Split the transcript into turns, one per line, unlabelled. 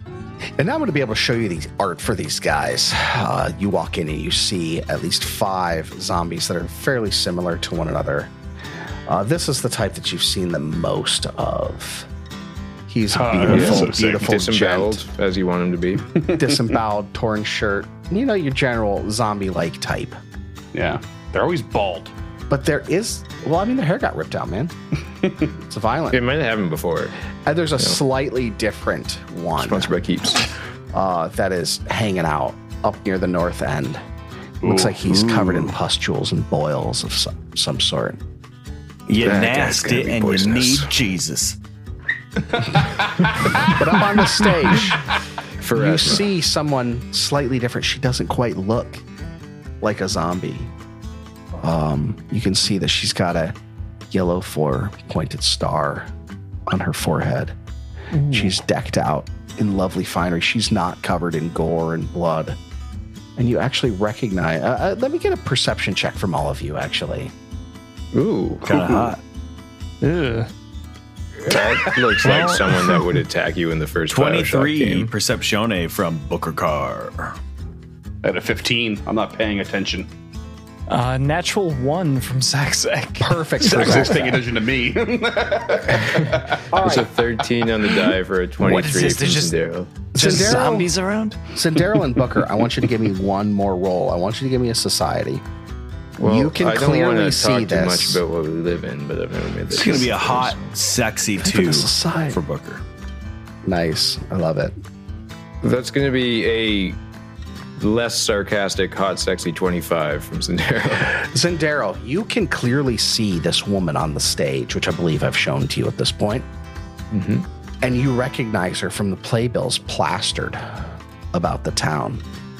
And now I'm going to be able to show you the art for these guys. Uh, you walk in and you see at least five zombies that are fairly similar to one another. Uh, this is the type that you've seen the most of. He's a
Ah,
beautiful,
that's so sick.
beautiful, gent
Disemboweled, as you want him to be.
disemboweled, torn shirt. You know, your general zombie like type.
yeah. They're always bald.
But there is, well, I mean, their hair got ripped out, man. it's violent.
It might have happened before.
and there's a slightly different one
Sponsored by Keeps.
uh, that is hanging out up near the north end. Looks like he's covered in pustules and boils of some, some sort.
You're
That guy's gonna
nasty
be
and you need
poisonous.
Jesus.
But up on the stage,
For
you
us,
see someone slightly different. She doesn't quite look like a zombie. Um, you can see that she's got a yellow four pointed star on her forehead. She's decked out in lovely finery. She's not covered in gore and blood. And you actually recognize. Uh, uh, let me get a perception check from all of you, actually.
Ooh,
Kind of hot.
Ugh.
that looks like someone that would attack you in the first Bioshock
23
game.
Perceptione from Booker Carr.
At a 15, I'm not paying attention.
Uh, natural one from Zack.
Perfect.
Zach's just
perception.
paying attention to me.
All
It's a
right.
13 on the die for a 23
What is this?
from
They're just-
Zendero.
Just
Sandero-
zombies around?
So Daryl and Booker, I want you to give me one more roll. I want you to give me a society. you can
I don't
clearly
wanna
see
talk too much
this.
about what we live in, but I've never made this.
It's going to be a hot, sexy two
a society.
for Booker.
Nice. I love it.
That's going to be a less sarcastic, hot, sexy 25 from Zendero.
Zendaro, you can clearly see this woman on the stage, which I believe I've shown to you at this point. Mm-hmm.
Mhm.
And you recognize her from the playbills plastered about the town.